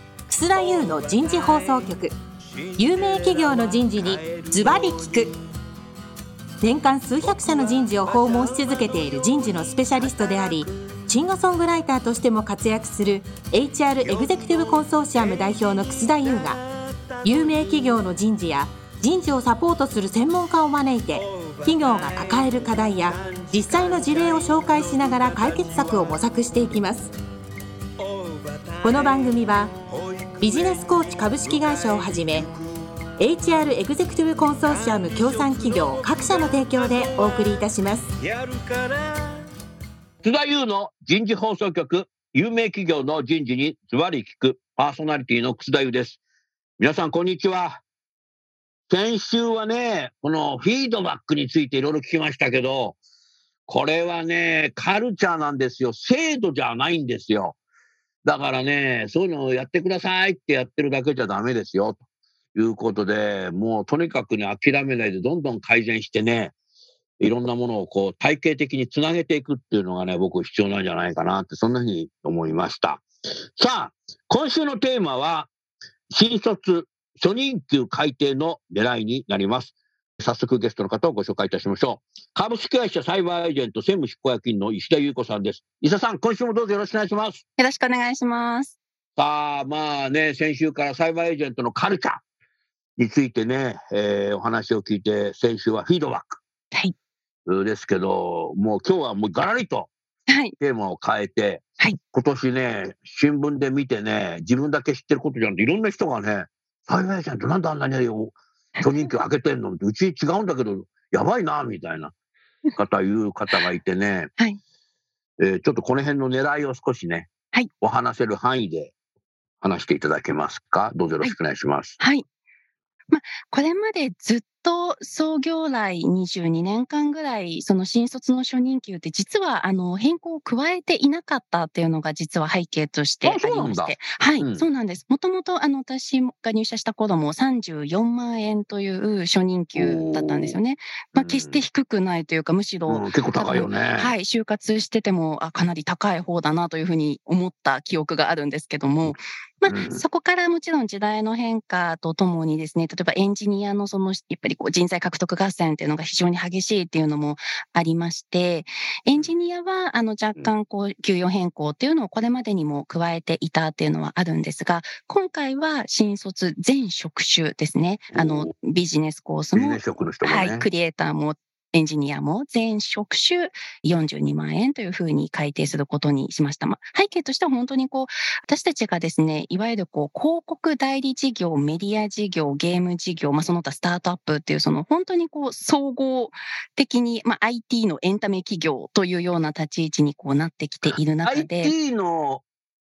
楠田優の人事放送局有名企業の人事にズバリ聞く年間数百社の人事を訪問し続けている人事のスペシャリストでありシンガーソングライターとしても活躍する HR エグゼクティブコンソーシアム代表の楠田優が有名企業の人事や人事をサポートする専門家を招いて企業が抱える課題や実際の事例を紹介しながら解決策を模索していきますこの番組はビジネスコーチ株式会社をはじめ HR エグゼクティブコンソーシアム協賛企業各社の提供でお送りいたしますやるから津田優の人事放送局、有名企業の人事にズバリ聞くパーソナリティの楠田優です。皆さん、こんにちは。先週はね、このフィードバックについていろいろ聞きましたけど、これはね、カルチャーなんですよ。制度じゃないんですよ。だからね、そういうのをやってくださいってやってるだけじゃダメですよ。ということで、もうとにかくね、諦めないでどんどん改善してね、いろんなものをこう体系的につなげていくっていうのがね、僕必要なんじゃないかなって、そんなふうに思いました。さあ、今週のテーマは、新卒初任給改定の狙いになります。早速ゲストの方をご紹介いたしましょう。株式会社サイバーエージェント専務執行役員の石田優子さんです。石田さん、今週もどうぞよろしくお願いします。よろしくお願いします。さあ、まあね、先週からサイバーエージェントのカルチャーについてね、えーお話を聞いて、先週はフィードバック。はいですけど、もう今日はもうガラリとはい。テーマを変えて、はい今年ね、新聞で見てね、自分だけ知ってることじゃなくて、いろんな人がね、災害者ってなんであんなに初任給上げてんのって、うち違うんだけど、やばいな、みたいな方、いう方がいてね、はいえーちょっとこの辺の狙いを少しね、はいお話せる範囲で話していただけますか。どうぞよろしくお願いします。はい。まあ、これまでずっと創業来22年間ぐらい、その新卒の初任給って実はあの変更を加えていなかったっていうのが実は背景としてああそうりなんまだして。はい、うんそうなんです。もともとあの私が入社した頃も34万円という初任給だったんですよね。うまあ、ん決して低くないというか、むしろ、うん、結構高いよね。はい、就活しててもあかなり高い方だなというふうに思った記憶があるんですけども、まあうんそこからもちろん時代の変化とともにですね例えばエンジニアのそのやっぱりこう人材獲得合戦っていうのが非常に激しいっていうのもありましてエンジニアはあの若干こう給与変更っていうのをこれまでにも加えていたっていうのはあるんですが今回は新卒全職種ですねあのビジネスコースビジもネス職の人もね。はい、クリエイターもエンジニアも全職種42万円というふうに改定することにしました。まあ、背景としては本当にこう、私たちがですね、いわゆるこう、広告代理事業、メディア事業、ゲーム事業、まあ、その他スタートアップっていう、その本当にこう、総合的に、まあ、IT のエンタメ企業というような立ち位置にこうなってきている中で、 IT の